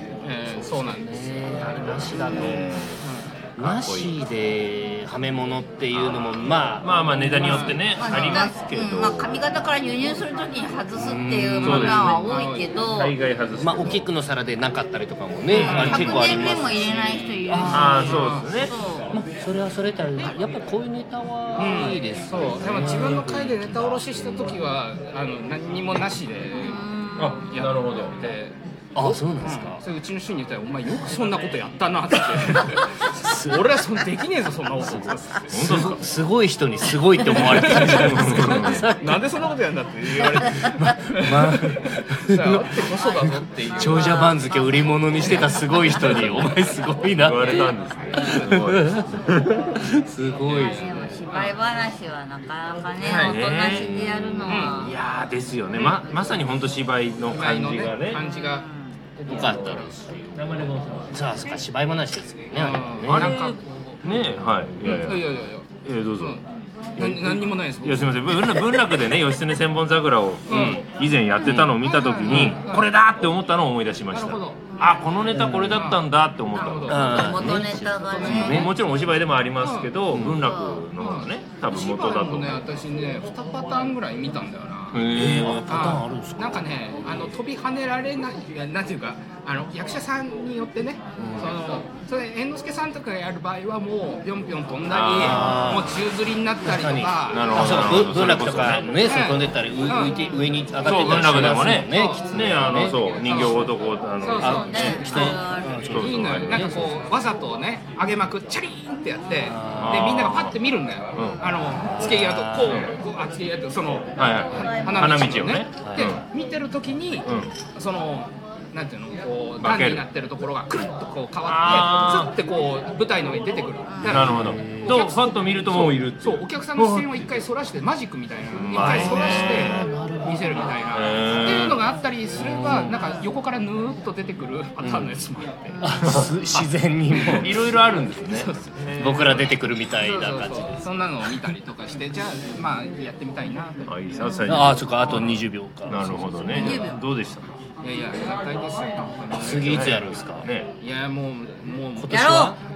えーそうなんですよありなしだと、なしではめ物っていうのもまあまあまあネタによってねありますけどうんまあ髪型から輸入するときに外すっていうパターンは多いけど、海外外すけどまあお菊の皿でなかったりとかもね、あれ結構あり100年ま目もす入しれない人いるし。ああそうですねそうまあそれはそれたらやっぱりこういうネタはいいですそうでも自分の会でネタ下ろしした時はあの何にもなしであやってなるほどであそうなんですか それうちの主に言ったら「お前よくそんなことやったな」ってすす俺らそんできねえぞそんなこと本当ですかすごい人にすごいって思われて るじゃないですかなんでそんなことやんだって言われてま さああってこそだぞっていう長者番付売り物にしてたすごい人 に「お前すごいな」っ言われたん ですねすごいてすごいやですでねも芝居話はなかなかね、はいね。大人しでやるのはいやーですよねままさに本当芝居の感じがね感じがよかったですさあそっか芝居話ですよねあれはねあれなんねかはいいいやいややいいややいえーどうぞやな何にもないですいやすみません文楽文楽でね「義経千本桜を」以前やってたのを見た時にうんこれだって思ったのを思い出しましたなるほどあこのネタこれだったんだって思ったなるほどああ元ネタがねね、もちろんお芝居でもありますけど、文楽の方がね、多分元だ芝と居も思う。ね私ね2パターンぐらい見たんだよなへーパターンあるんですかなんかねあの飛び跳ねられないいやなんていうかあの役者さんによってね、そのそれ猿之助さんとかがやる場合はもうぴょんぴょん飛んだあーりもう宙吊りになったりと確かかになるほどあそうかなるほどぶ文楽とかそれこそねそう飛んでったりううん浮いて上に上がってたりそう、文楽でもね、ねねきつ、ね、あの、そう、人形男、あそうの、そあうねねきつあるあるうんそうそういいのよなんかこうわざとね上げまくチャリーンってやってでみんながパッて見るんだよ、うんあの付け際とこうこうあ付け際とそのはいはい、花道をね。で見てる時に、うそのなんていうのこう化段けるになってるところがくるっとこう変あわーってずってこう舞台の上に出てくるだかうんらなるほど。と、ファッと見るともういるっていそうお客さんの視線を一回そらしてマジックみたいな一まい回ねそらして見せるみたいなっへーていうのがあったりすればなんか横からぬーっと出てくるパターンのやつもあって。あす自然にもいろいろあるんですね。う僕ら出てくるみたいそうなそう感 じそうそんなのを見たりとかしてじゃあまあやってみたいなとあ、いいさ、最ああ後。そっかあと20秒かなるほどね。どうでしたいやいや絶対ですよ本当に次いつやるんですかね、いやもうもう今年やろうは